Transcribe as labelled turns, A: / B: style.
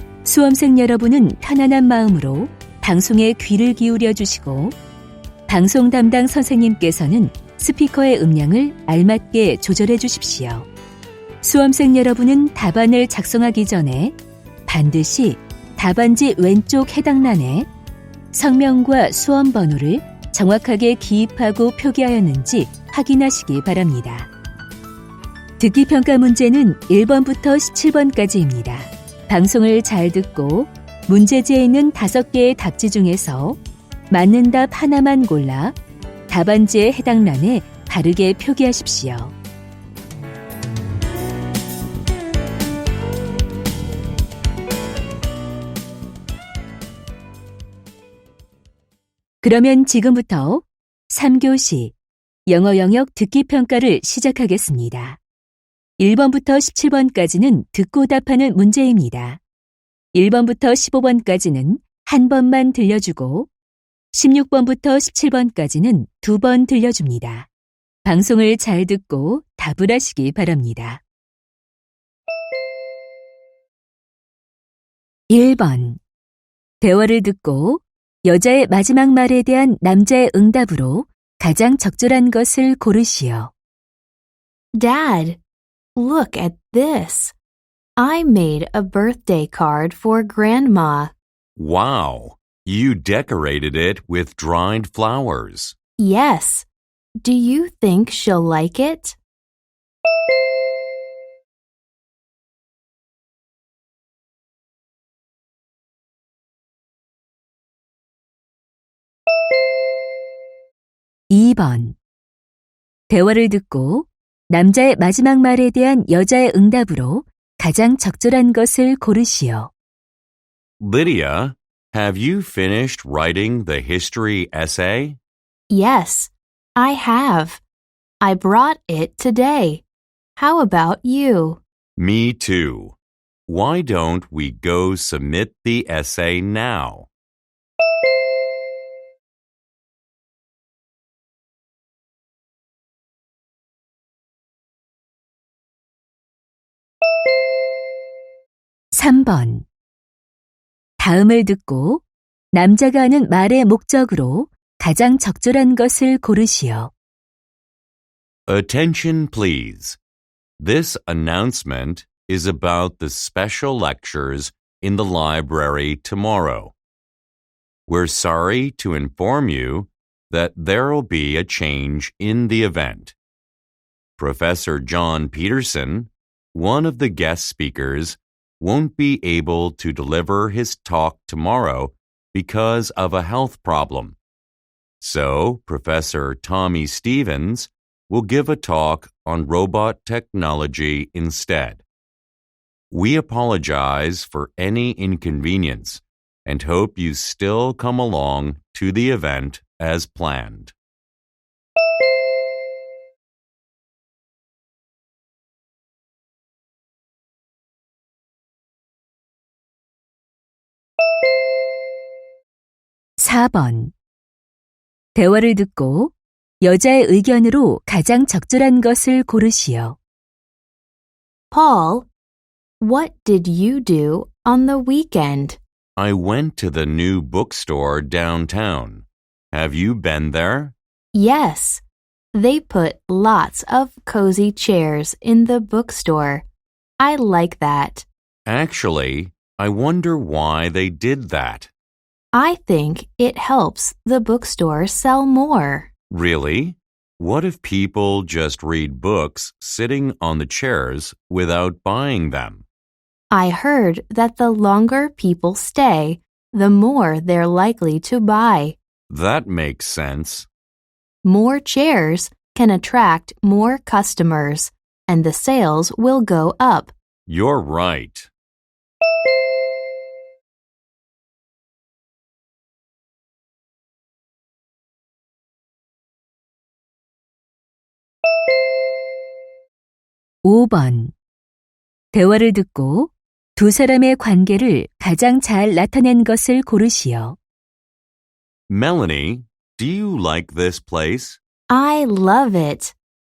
A: 수험생 여러분은 편안한 마음으로 방송에 귀를 기울여 주시고 방송 담당 선생님께서는 스피커의 음량을 알맞게 조절해 주십시오. 수험생 여러분은 답안을 작성하기 전에 반드시 답안지 왼쪽 해당 란에 성명과 수험 번호를 정확하게 기입하고 표기하였는지 확인하시기 바랍니다. 듣기 평가 문제는 1번부터 17번까지입니다. 방송을 잘 듣고 문제지에 있는 5개의 답지 중에서 맞는 답 하나만 골라 답안지의 해당 란에 바르게 표기하십시오. 그러면 지금부터 3교시 영어 영역 듣기 평가를 시작하겠습니다. 1번부터 17번까지는 듣고 답하는 문제입니다. 1번부터 15번까지는 한 번만 들려주고 16번부터 17번까지는 두 번 들려줍니다. 방송을 잘 듣고 답을 하시기 바랍니다. 1번. 대화를 듣고 여자의 마지막 말에 대한 남자의 응답으로 가장 적절한 것을 고르시오.
B: Dad, look at this. I made a birthday card for Grandma.
C: Wow, you decorated it with dried flowers.
B: Yes. Do you think she'll like it?
A: 2번. 대화를 듣고 남자의 마지막 말에 대한 여자의 응답으로 가장 적절한 것을 고르시오.
C: Lydia, have you finished writing the history essay?
B: Yes, I have. I brought it today. How about you?
C: Me too. Why don't we go submit the essay now?
A: 3번. 다음을 듣고 남자가 하는 말의 목적으로 가장 적절한 것을 고르시오.
C: Attention, please. This announcement is about the special lectures in the library tomorrow. We're sorry to inform you that there'll be a change in the event. Professor John Peterson, one of the guest speakers, won't be able to deliver his talk tomorrow because of a health problem. So, Professor Tommy Stevens will give a talk on robot technology instead. We apologize for any inconvenience and hope you still come along to the event as planned. 4번. 대화를 듣고 여자의 의견으로 가장 적절한 것을 고르시오.
B: Paul, what did you do on the weekend?
C: I went to the new bookstore downtown. Have you been there?
B: Yes. They put lots of cozy chairs in the bookstore. I like that.
C: Actually, I wonder why they did that.
B: I think it helps the bookstore sell more.
C: Really? What if people just read books sitting on the chairs without buying them?
B: I heard that the longer people stay, the more they're likely to buy.
C: That makes sense.
B: More chairs can attract more customers, and the sales will go up.
C: You're right.
A: 5번. 대화를 듣고 두 사람의 관계를 가장 잘 나타낸 것을 고르시오.
C: Melanie, do you like this place?
B: I love it.